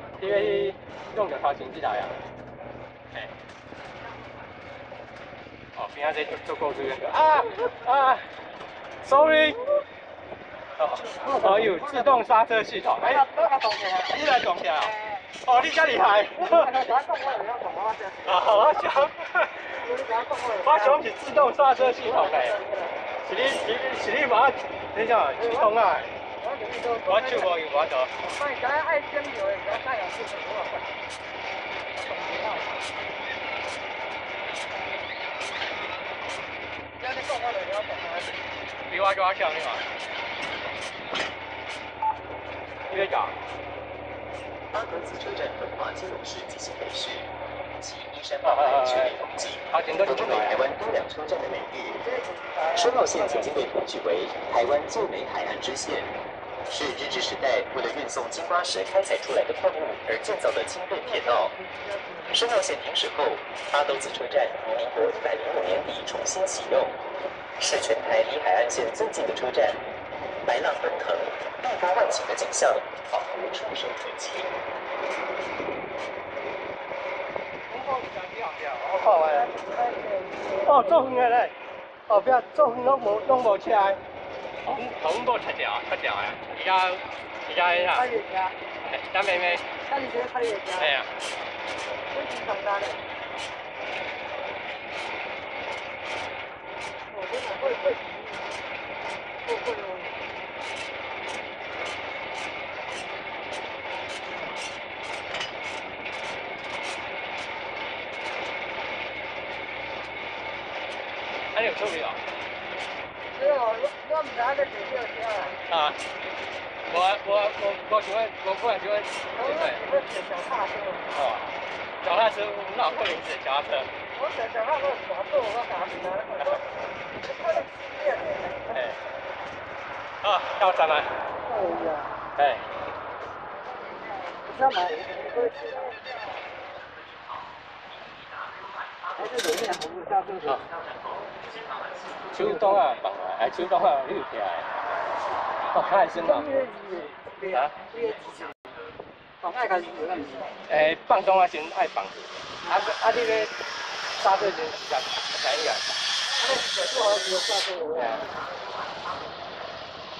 因为用着头前即台啊。哎。哦，边仔这做做过这个啊啊，sorry。哦，哦有自动刹车系统，哎，你来撞起来哦。哦，你真厉害。啊，我想，我想是自动刹车系统诶，是你是你啊？我手无用我做。卖咱爱蒸油的，咱太阳是很多块。要你讲我就要讲啊。比我较强你嘛？你在讲？八格子车站文化金融市进行北市，其依山傍海、全面风景，都成为台湾多良车站的美誉。深澳线曾经被统计为台湾最美海岸支线，是日治时代为了运送金瓜石开采出来的矿物而建造的轻便铁道。深澳线停驶后，阿斗子车站于民国一百零五年底重新启用，是全台离海岸线最近的车站。白浪奔腾、碧波万顷的景象，仿佛触手可及。哦，做远的嘞，哦，不要做远拢无拢无车，红红无七条，七条啊，而家而家迄他也加，张妹妹，他也加，他也加。哎呀，我经常加的。我真的会会，不会哦。还有处理哦。没有，我我唔知喺度做咩车啊。啊，我我我我喜欢，我不然喜欢，我脚踏车，我们老客林子脚踏车。我骑脚踏车我打死他，我说，他的经验。哎。啊，到站了。哎呀。哎。那么，还是有点红不下就是。手动啊，放啊，哎，秋冬啊，溜起来。哦，太深了。啊？放爱开始有咱。诶，放松啊，先爱放。啊啊，你咧刹车先时间长一点。啊，你是做好有刹车有啊？